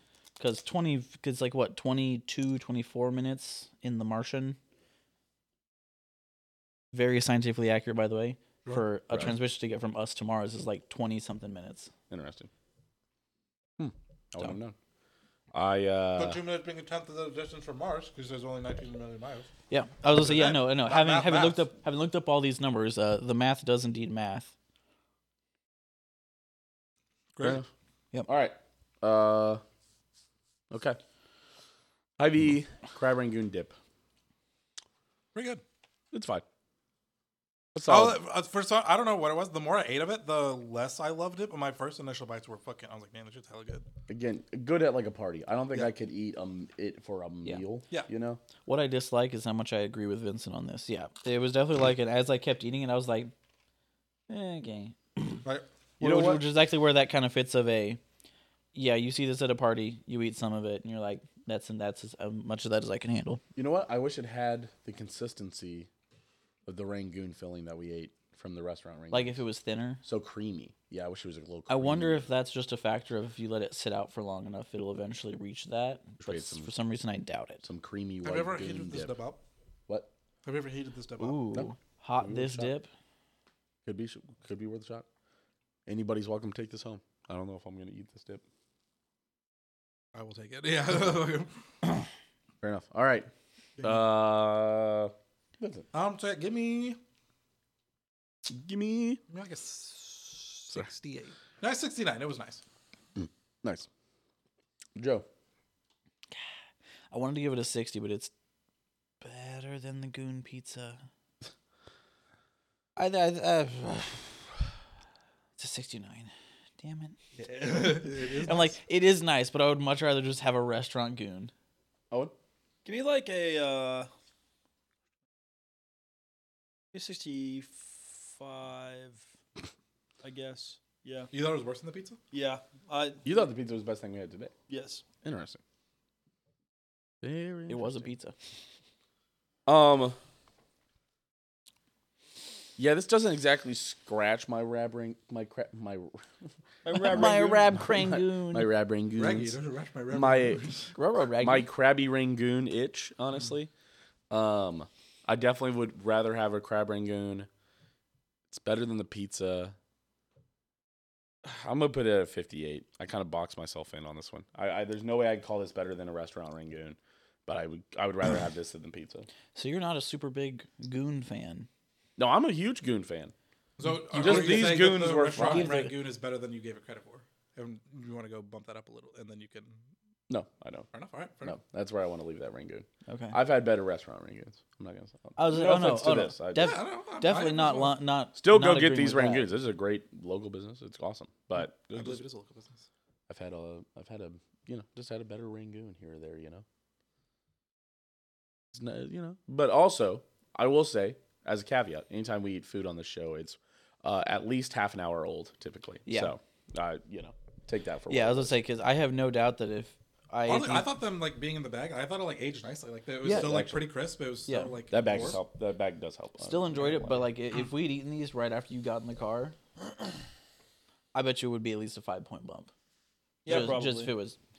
because twenty, because like what 22, 24 minutes in The Martian. Very scientifically accurate, by the way. For a Right. transmission to get from us to Mars is like twenty something minutes. Interesting. Hmm. I wouldn't have known. I uh, But two minutes being a tenth of the distance from Mars, because there's only 19 million miles. Yeah, I was gonna say yeah, that- no, no. that Having math- having looked math. up having looked up all these numbers, uh, the math does indeed math. fair Great. enough. Yep. All right. Uh, okay. Ivy crab rangoon dip. Pretty good. It's fine. That's Oh, solid. uh, first time, I don't know what it was. The more I ate of it, the less I loved it. But my first initial bites were fucking. I was like, man, this shit's hella good. Again, good at like a party. I don't think Yeah. I could eat um it for a meal. Yeah. You know. What I dislike is how much I agree with Vincent on this. Yeah, it was definitely like, and as I kept eating it, I was like, eh, okay. Right? You know which, what? which is actually where that kind of fits of a, yeah, you see this at a party, you eat some of it, and you're like, that's and that's as uh, much of that as I can handle. You know what? I wish it had the consistency of the rangoon filling that we ate from the restaurant rangoon. Like if it was thinner, so creamy. Yeah, I wish it was a little. Creamy. I wonder if that's just a factor of if you let it sit out for long enough, it'll eventually reach that. But we had s- some- for some reason, I doubt it. some creamy Have white you ever goon heated this dip. dip up? What Have you ever heated this dip up? Ooh, No. hot Ooh, this shot. dip. could be sh- could be worth a shot. Anybody's welcome to take this home. I don't know if I'm gonna eat this dip. I will take it. Yeah. Fair enough. All right. Uh, Vincent, um, so give me, give me give me like a s- 68. No, 69. It was nice. nice. Joe, I wanted to give it a sixty, but it's better than the Goon Pizza. I, I, I it's a sixty-nine. Damn it! I'm like, it is nice, but I would much rather just have a restaurant Goon. Owen, Give me like a uh, give me 65, I guess. Yeah, You thought it was worse than the pizza? yeah. I you thought the pizza was the best thing we had today. yes. Interesting. It was a pizza. Um. Yeah, this doesn't exactly scratch my rab ring, my crap, my My My rab my crangoon. rab Reggie, rangoons, don't rush my my Railroad rag. my crabby rangoon itch. Honestly, um, I definitely would rather have a crab rangoon. It's better than the pizza. I'm gonna put it at 58. I kind of boxed myself in on this one. I, I there's no way I'd call this better than a restaurant rangoon, But I would I would rather have this than pizza. So you're not a super big Goon fan. No, I'm a huge Goon fan. So are- just- are you these saying goons that the were restaurant fine. Rangoon is better than you gave it credit for. And you want to go bump that up a little, and then you can. No, I don't. Fair enough. All right. Fair No, that's where I want to leave that Rangoon. Okay. I've had better restaurant Rangoons. I'm not gonna. I was like, No oh no, offense to oh, no. this, I Def- just- enough. I- I- definitely I- not, lo- not. Still, not go get agreeing these with that. Rangoons. This is a great local business. It's awesome. But I just- believe it is a local business. I've had a, I've had a, you know, just had a better Rangoon here or there, you know. It's not, you know, but also I will say as a caveat, anytime we eat food on the show, it's uh, at least half an hour old typically. Yeah. So, uh, you know, take that for Yeah, I what it was gonna is. say because I have no doubt that if I, ate Oddly, I these- thought them like being in the bag. I thought it like aged nicely. Like it was Yeah, still like actually. pretty crisp. It was still Yeah. like that bag warm. does help. That bag does help. still enjoyed it, but like i- if we'd eaten these right after you got in the car, I bet you it would be at least a five point bump. Yeah, just, probably. Just if it was